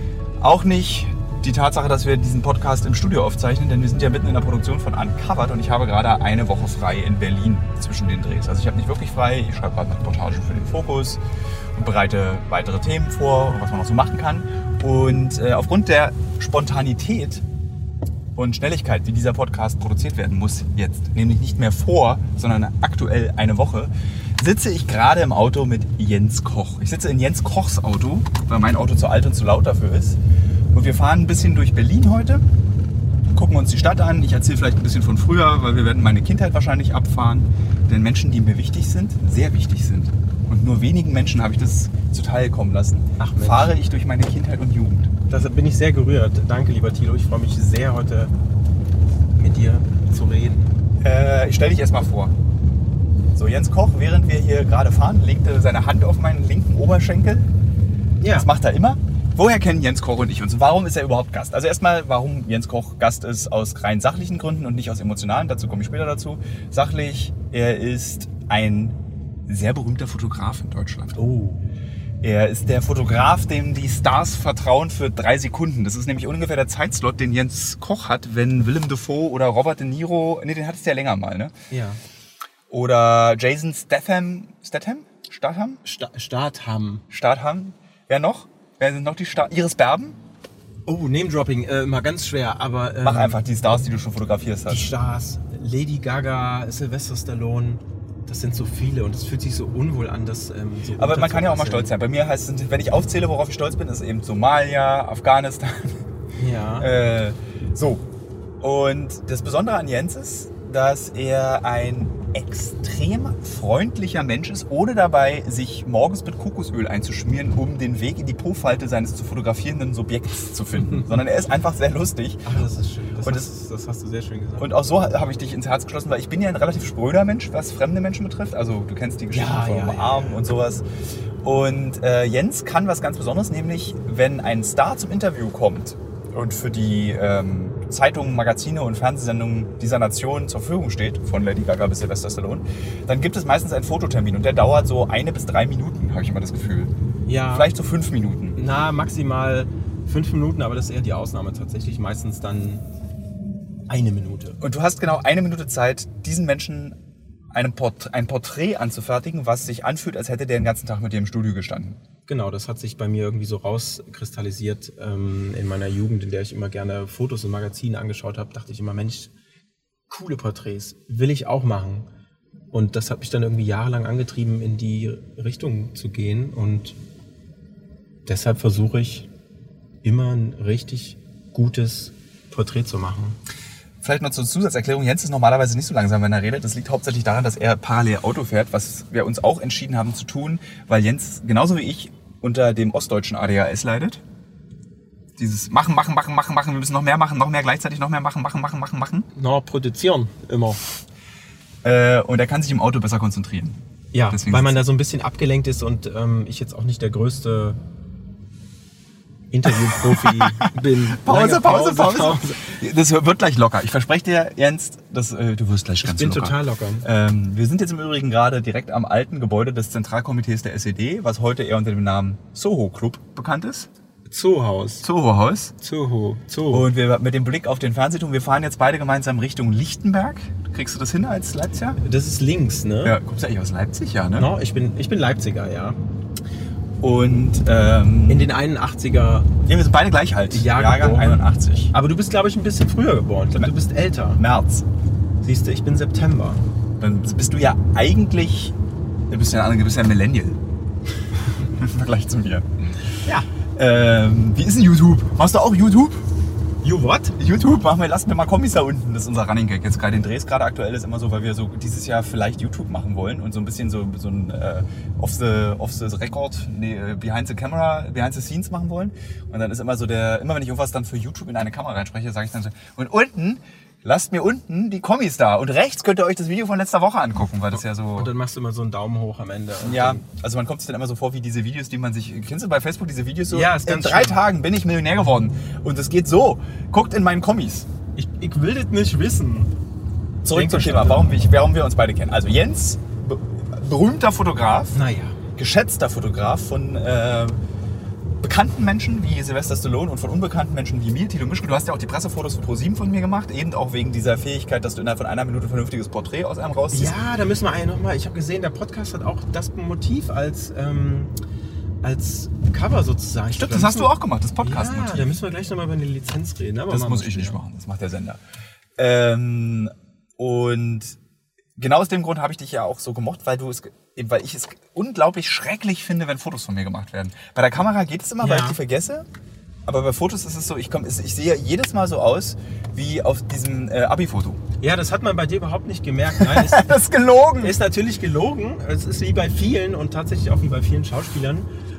Auch nicht die Tatsache, dass wir diesen Podcast im Studio aufzeichnen, denn wir sind ja mitten in der Produktion von Uncovered und ich habe gerade eine Woche frei in Berlin zwischen den Drehs. Also ich habe nicht wirklich frei, ich schreibe gerade eine Reportage für den Fokus und bereite weitere Themen vor, was man noch so machen kann. Und äh, aufgrund der Spontanität und Schnelligkeit, wie dieser Podcast produziert werden muss jetzt, nämlich nicht mehr vor, sondern aktuell eine Woche, sitze ich gerade im Auto mit Jens Koch. Ich sitze in Jens Kochs Auto, weil mein Auto zu alt und zu laut dafür ist. Und wir fahren ein bisschen durch Berlin heute, gucken uns die Stadt an. Ich erzähle vielleicht ein bisschen von früher, weil wir werden meine Kindheit wahrscheinlich abfahren. Denn Menschen, die mir wichtig sind, sehr wichtig sind. Und nur wenigen Menschen habe ich das zuteil kommen lassen. Ach, Mensch. fahre ich durch meine Kindheit und Jugend. Das bin ich sehr gerührt. Danke, lieber Thilo. Ich freue mich sehr, heute mit dir zu reden. Äh, ich stelle dich erstmal vor. So, Jens Koch, während wir hier gerade fahren, legte seine Hand auf meinen linken Oberschenkel. Ja, Das macht er immer. Woher kennen Jens Koch und ich uns? Und Warum ist er überhaupt Gast? Also erstmal, warum Jens Koch Gast ist aus rein sachlichen Gründen und nicht aus emotionalen. Dazu komme ich später dazu. Sachlich, er ist ein sehr berühmter Fotograf in Deutschland. Oh. Er ist der Fotograf, dem die Stars vertrauen für drei Sekunden. Das ist nämlich ungefähr der Zeitslot, den Jens Koch hat, wenn Willem Dafoe oder Robert De Niro, nee, den hattest du ja länger mal, ne? Ja. Oder Jason Statham, Statham? Statham? Sta Startham. Statham? Wer noch? Wer sind noch die Stars? Iris Berben? Oh, Name-Dropping. Äh, immer ganz schwer, aber... ähm, Mach einfach die Stars, die du schon fotografiert Die hast. Stars. Lady Gaga, Sylvester Stallone. Das sind so viele und es fühlt sich so unwohl an, dass... Ähm, so Aber man kann ja auch mal stolz unterzubasteln. sein. Bei mir heißt es, wenn ich aufzähle, worauf ich stolz bin, ist eben Somalia, Afghanistan. Ja. Äh, so. Und das Besondere an Jens ist, dass er ein extrem freundlicher Mensch ist, ohne dabei sich morgens mit Kokosöl einzuschmieren, um den Weg in die Pofalte seines zu fotografierenden Subjekts zu finden. Sondern er ist einfach sehr lustig Ach, das ist schön. Das, und hast, das hast du sehr schön gesagt. Und auch so habe ich dich ins Herz geschlossen, weil ich bin ja ein relativ spröder Mensch, was fremde Menschen betrifft. Also du kennst die Geschichten Ja, vom ja, ja, Arm ja. und sowas. Und äh, Jens kann was ganz Besonderes, nämlich wenn ein Star zum Interview kommt und für die ähm, Zeitungen, Magazine und Fernsehsendungen dieser Nation zur Verfügung steht, von Lady Gaga bis Sylvester Stallone, dann gibt es meistens einen Fototermin und der dauert so eine bis drei Minuten, habe ich immer das Gefühl. ja. Vielleicht so fünf Minuten. Na, maximal fünf Minuten, aber das ist eher die Ausnahme tatsächlich. Meistens dann eine Minute. Und du hast genau eine Minute Zeit, diesen Menschen einem Port ein Porträt anzufertigen, was sich anfühlt, als hätte der den ganzen Tag mit dir im Studio gestanden. Genau, das hat sich bei mir irgendwie so rauskristallisiert ähm, in meiner Jugend, in der ich immer gerne Fotos und Magazine angeschaut habe. Dachte ich immer, Mensch, coole Porträts, will ich auch machen. Und das hat mich dann irgendwie jahrelang angetrieben, in die Richtung zu gehen. Und deshalb versuche ich immer ein richtig gutes Porträt zu machen. Vielleicht noch zur Zusatzerklärung. Jens ist normalerweise nicht so langsam, wenn er redet. Das liegt hauptsächlich daran, dass er parallel Auto fährt, was wir uns auch entschieden haben zu tun, weil Jens genauso wie ich unter dem ostdeutschen ADHS leidet. Dieses Machen, Machen, Machen, Machen, Machen. Wir müssen noch mehr machen, noch mehr gleichzeitig, noch mehr machen, machen, machen, machen, machen. Na, produzieren immer. Äh, Und er kann sich im Auto besser konzentrieren. Ja, Deswegen weil man sitzt- da so ein bisschen abgelenkt ist und ähm, ich jetzt auch nicht der größte Interviewprofi bin. Lange Das wird gleich locker. Ich verspreche dir, Jens, dass, äh, du wirst gleich Ich ganz bin locker. total locker. Ähm, wir sind jetzt im Übrigen gerade direkt am alten Gebäude des Zentralkomitees der SED, was heute eher unter dem Namen Soho Club bekannt ist. Zoohaus. Soho Haus. Zoho. Zoo. Und wir mit dem Blick auf den Fernsehturm, wir fahren jetzt beide gemeinsam Richtung Lichtenberg. Kriegst du das hin als Leipziger? Das ist links, ne? Ja, kommst du eigentlich aus Leipzig, ja, ne? No, ich, bin, ich bin Leipziger, ja. Und ähm, In den 81er. ja, wir sind beide gleich alt. Jahrgang Jahrgang 81. Aber du bist, glaube ich, ein bisschen früher geboren. Ich glaube, du bist älter. März. Siehst du, ich bin September. Dann bist du ja eigentlich, du bist ja ein, anderer- du bist ja ein Millennial. Im Vergleich zu mir. Ja. Ähm, wie ist denn YouTube? Machst du auch YouTube? You what? YouTube, machen wir, lassen wir mal Kombis da unten. Das ist unser Running Gag. Jetzt gerade in Drehs gerade aktuell ist immer so, weil wir so dieses Jahr vielleicht YouTube machen wollen und so ein bisschen so, so ein äh, off, the, off the Record, nee, äh, behind the camera, behind the scenes machen wollen. Und dann ist immer so der, immer wenn ich irgendwas dann für YouTube in eine Kamera reinspreche, sage ich dann so, und unten, lasst mir unten die Kombis da. Und rechts könnt ihr euch das Video von letzter Woche angucken, weil das ja so. Und dann machst du immer so einen Daumen hoch am Ende. Und Ja, dann- also man kommt sich dann immer so vor wie diese Videos, die man sich. Kennst du bei Facebook diese Videos so? Ja, ist in ganz drei schlimm. Tagen bin ich Millionär geworden. Und es geht so. Guckt in meinen Kommis. Ich, ich will das nicht wissen. Zurück zum Denkverstörer. Thema, warum, wir- warum wir uns beide kennen. Also Jens, be berühmter Fotograf, Naja. geschätzter Fotograf von äh, bekannten Menschen wie Sylvester Stallone und von unbekannten Menschen wie mir, Tilo Mischke. Du hast ja auch die Pressefotos für ProSieben von mir gemacht, eben auch wegen dieser Fähigkeit, dass du innerhalb von einer Minute ein vernünftiges Porträt aus einem rausziehst. Ja, da müssen wir eigentlich nochmal. Ich habe gesehen, der Podcast hat auch das Motiv als, ähm, als Cover sozusagen. Stimmt, das hast du auch gemacht, das Podcast-Motiv. Ja, da müssen wir gleich nochmal über eine Lizenz reden. ne? Aber Das machen muss wir ich nicht später. machen, das macht der Sender. Ähm, und genau aus dem Grund habe ich dich ja auch so gemocht, weil du es, eben weil ich es unglaublich schrecklich finde, wenn Fotos von mir gemacht werden. Bei der Kamera geht es immer, weil ich Ja. die vergesse. Aber bei Fotos ist es so, ich, komm, es- ich sehe jedes Mal so aus wie auf diesem äh, Abi-Foto. Ja, das hat man bei dir überhaupt nicht gemerkt. Nein, es Das ist gelogen! ist natürlich gelogen. Es ist wie bei vielen und tatsächlich auch wie bei vielen Schauspielern.